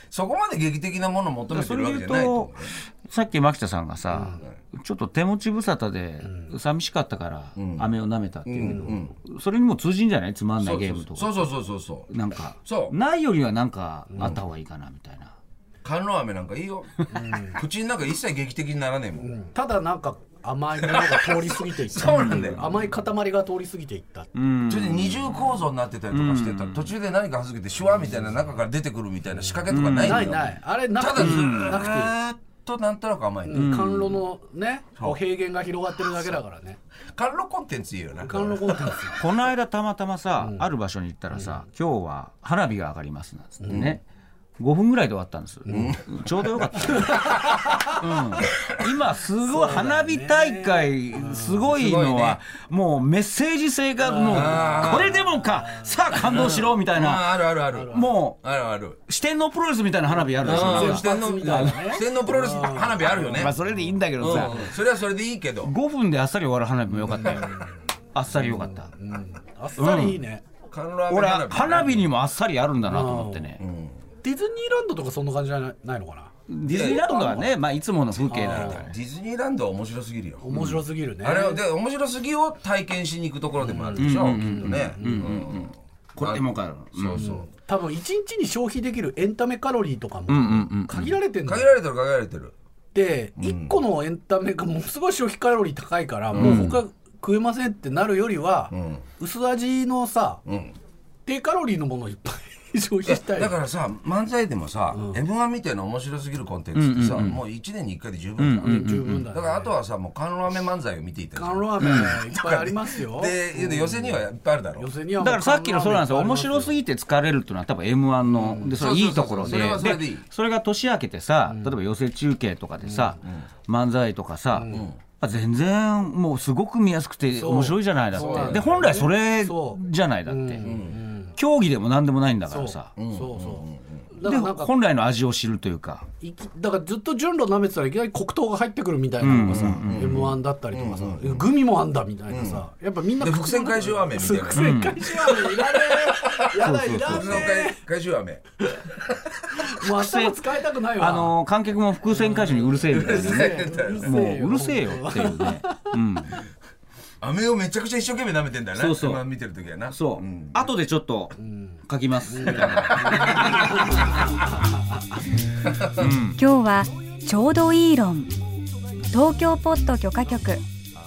そこまで劇的なもの求めてそるれわけでじ言ゃなういと思うとさっき牧田さんがさ、ちょっと手持ち無沙汰で寂しかったから、飴を舐めたっていうけど、それにも通じんじゃないつまんないゲームとかそうそうそうそうそうなんかそうないよりはなんかあった方がいいかなみたいな、観音飴なんかいいよ、口の中一切劇的にならねえもん、ただなんか甘いものが通り過ぎていっ たそうなんだよ甘い塊が通り過ぎていったっていうそれで二重構造になってたりとかしてたら、途中で何か外れてシュワみたいな中から出てくるみたいな仕掛けとかないんなだいよ、ないあれなたくだていずいーなくていいっとなんとなく甘い、甘露のね、こう平原が広がってるだけだからね。甘露コンテンツいいよな甘露コンテンツ。この間たまたまさ、ある場所に行ったらさ、今日は花火が上がりますなんつってね、5分ぐらいで終わったんです、ちょうどよかった、 うん、今すごい花火大会すごいのはもうメッセージ性がもうこれでもかさあ感動しろみたいなああるあるあるもうあるある四天王プロレスみたいな花火あるでしあょー四天王四天王プロレス花火あるよねまあそれでいいんだけどさ、うんそれはそれでいいけど5分であっさり終わる花火もよかったよあっさりよかった、あっさりいいね。甘露飴俺花火花火にもあっさりあるんだなと思ってね、ディズニーランドとかそんな感じじゃないないのかな。ディズニーランドはね、まあ、いつもの風景だからね。ディズニーランドは面白すぎるよ面白すぎるね。あれはで面白すぎを体験しに行くところでもあるでしょきっとねうんこれでもか。そうそう多分一日に消費できるエンタメカロリーとかうんうもんうん。限られてんだ限よられてる限られてるって、一個のエンタメがものすごい消費カロリー高いから、もう他食えませんってなるよりは、薄味のさ、低カロリーのものをいっぱい消費したい。だからさ漫才でもさ m 1みたいな面白すぎるコンテンツってさもう1年に1回で十分じゃん十分だだよ。からあとはさもう甘露飴漫才を見ていたり甘露飴いっぱいありますよ。でで寄せにはいっぱいあるだろ寄せにはだもうからさっきのそうなんですよ。面白すぎぎて疲れるっていうのは多分 M1 の、で、それいいところで。そうそうそうそれはそれでいいそれが年明けてさ、例えば寄せ中継とかでさ、漫才とかさ、あ全然もうすごく見やすくて面白いじゃないだそうなんだっよて。で、本来それそうじゃないだって。競技でも何でもないんだからさ。そうそう。だからで、なんか本来の味を知るというか。いきだからずっと順路舐めてたらいきなり黒糖が入ってくるみたいなのがさ、m 1だったりとかさ、グミもあんだみたいなさ、やっぱみんなで伏線回収飴みたいな伏線回収飴いらねえやだいらそのね回回収飴えもう頭使いたくないわあのー、観客も伏線回収にうるせえみたいなね。もううるせえよっていうね。うん。 飴をめちゃくちゃ一生懸命舐めてんだよねそうそう今見てる時はなそう、ん後でちょっと書きます、みたいな今日はちょうどいい論東京ポット許可局